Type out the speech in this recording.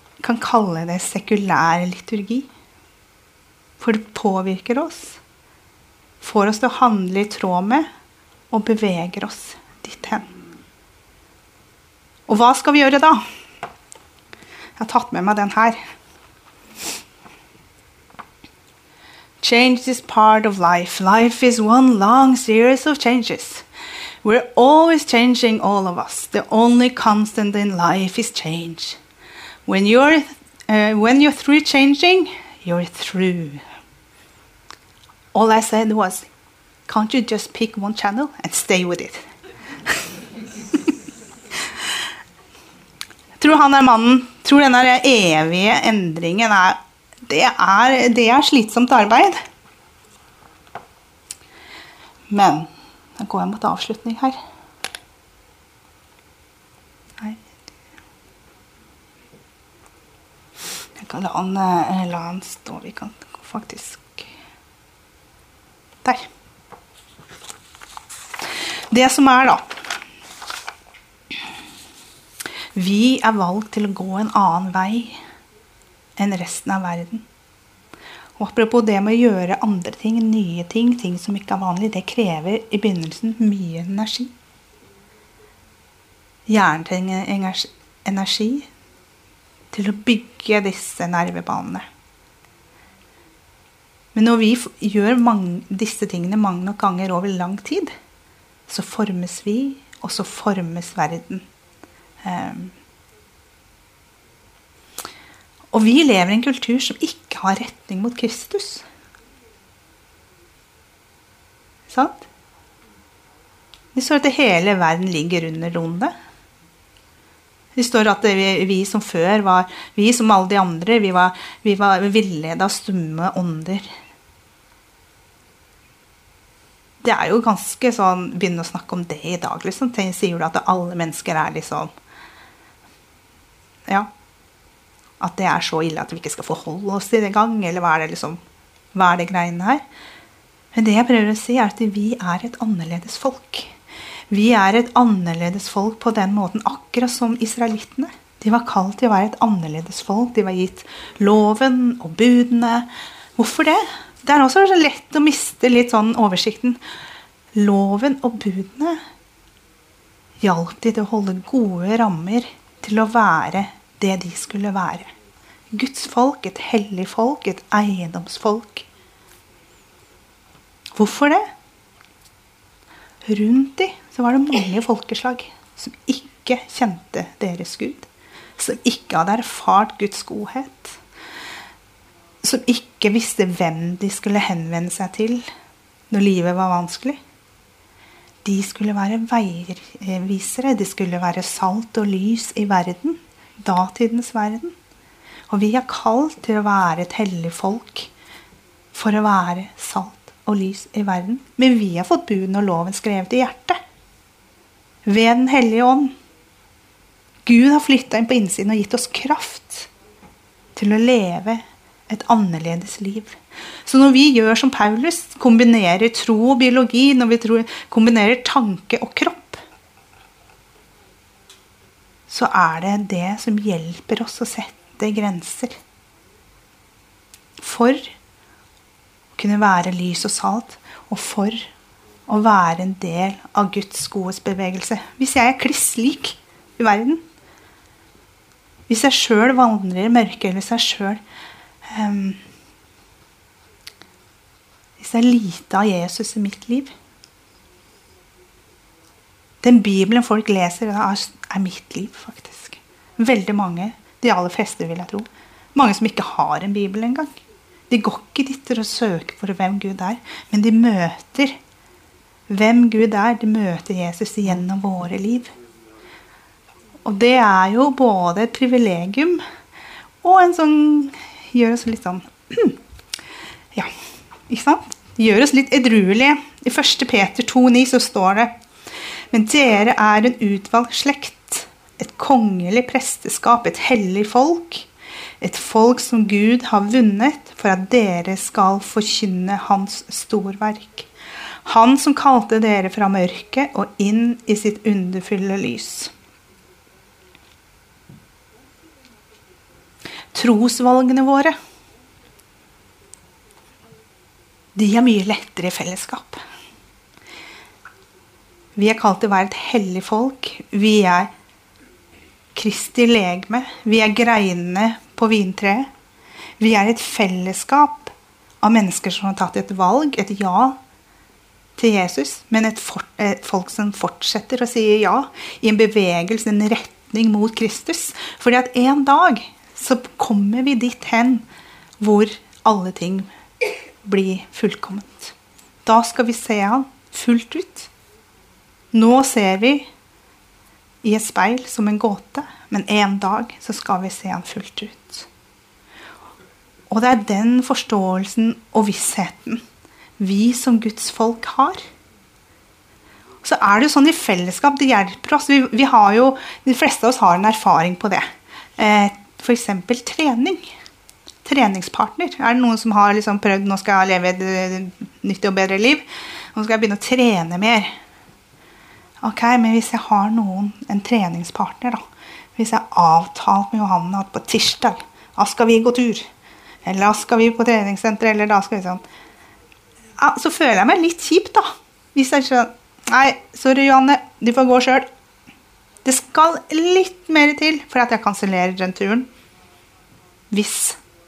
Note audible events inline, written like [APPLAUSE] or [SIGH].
kan kalle det sekulær liturgi. For det påvirker oss. Får oss til å handle i tråd med og beveger oss dit hen. Og hva skal vi gjøre da? Jeg har tatt med meg den her. Change is part of life. Life is one long series of changes. We're always changing, all of us. The only constant in life is change. When you're, uh, when you're through changing, you're through. All I said was, can't you just pick one channel and stay with it? [LAUGHS] tror han er mannen. Tror denne evige endringen er det, er det er slitsomt arbeid. Men da går jeg mot avslutning her. Jeg kan la han, eh, la han stå. Vi kan faktisk Der. Det som er, da Vi er valgt til å gå en annen vei enn resten av verden. Og apropos det med å gjøre andre ting, nye ting, ting som ikke er vanlig, det krever i begynnelsen mye energi. Hjernen trenger energi til å bygge disse nervebanene. Men når vi gjør mange, disse tingene mange nok ganger over lang tid, så formes vi, og så formes verden. Um, og vi lever i en kultur som ikke har retning mot Kristus. Sant? Vi står at hele verden ligger under ondet. Det står at vi, vi, som før var Vi som alle de andre, vi var, vi var villeda av stumme ånder. Det er jo ganske sånn Begynne å snakke om det i dag, liksom. Sier du at alle mennesker er liksom Ja at det er så ille at vi ikke skal forholde oss til det engang. Eller hva er det liksom, hva er det greiene her? Men det jeg prøver å si, er at vi er et annerledes folk. Vi er et annerledes folk på den måten, akkurat som israelittene. De var kalt til å være et annerledes folk. De var gitt loven og budene. Hvorfor det? Det er også så lett å miste litt sånn oversikten. Loven og budene hjalp de til å holde gode rammer til å være det de skulle være. Guds folk, et hellig folk, et eiendomsfolk. Hvorfor det? Rundt de så var det mange folkeslag som ikke kjente deres Gud. Som ikke hadde erfart Guds godhet. Som ikke visste hvem de skulle henvende seg til når livet var vanskelig. De skulle være veivisere, de skulle være salt og lys i verden datidens verden. Og vi er kalt til å være et hellig folk for å være salt og lys i verden. Men vi har fått buden og loven skrevet i hjertet. Ved Den hellige ånd. Gud har flytta inn på innsiden og gitt oss kraft til å leve et annerledes liv. Så når vi gjør som Paulus, kombinerer tro og biologi, når vi kombinerer tanke og kropp, så er det det som hjelper oss å sette grenser. For å kunne være lys og salt, og for å være en del av Guds godhetsbevegelse. Hvis jeg er kliss lik i verden, hvis jeg sjøl vandrer i mørket, eller hvis jeg sjøl um, Hvis det er lite av Jesus i mitt liv Den Bibelen folk leser, er mitt liv, faktisk. Veldig mange. De aller fleste, vil jeg tro. Mange som ikke har en bibel engang. De går ikke dit og å søke for hvem Gud er, men de møter hvem Gud er. De møter Jesus gjennom våre liv. Og det er jo både et privilegium og en sånn gjør oss litt sånn [CLEARS THROAT] Ja, ikke sant? Gjør oss litt edruelige. I 1. Peter 2,9 så står det Men dere er en utvalgt slekt, et kongelig presteskap, et hellig folk. Et folk som Gud har vunnet for at dere skal forkynne Hans storverk. Han som kalte dere fra mørket og inn i sitt underfulle lys. Trosvalgene våre de er mye lettere i fellesskap. Vi er kalt til å være et hellig folk. Vi er Kristi legeme. Vi er greinene på vintreet. Vi er et fellesskap av mennesker som har tatt et valg, et ja til Jesus, men et, for, et folk som fortsetter å si ja i en bevegelse, en retning mot Kristus. Fordi at en dag så kommer vi dit hen hvor alle ting blir fullkomment. Da skal vi se han fullt ut. Nå ser vi i et speil som en gåte, men en dag så skal vi se han fullt ut. Og det er den forståelsen og vissheten vi som Guds folk har. Så er det jo sånn i fellesskap, det hjelper oss. Vi, vi har jo, De fleste av oss har en erfaring på det. Eh, F.eks. trening. Treningspartner. Er det noen som har liksom prøvd nå skal jeg leve et nyttig og bedre liv? Nå skal jeg begynne å trene mer. Ok, Men hvis jeg har noen, en treningspartner, da. Hvis jeg har avtalt med Johanne at på tirsdag da skal vi gå tur, eller da skal vi på treningssenter, eller da skal vi sånn ja, Så føler jeg meg litt kjip, da. Hvis jeg ikke Nei, sorry, Johanne. Du får gå sjøl. Det skal litt mer til for at jeg kansellerer den turen. Hvis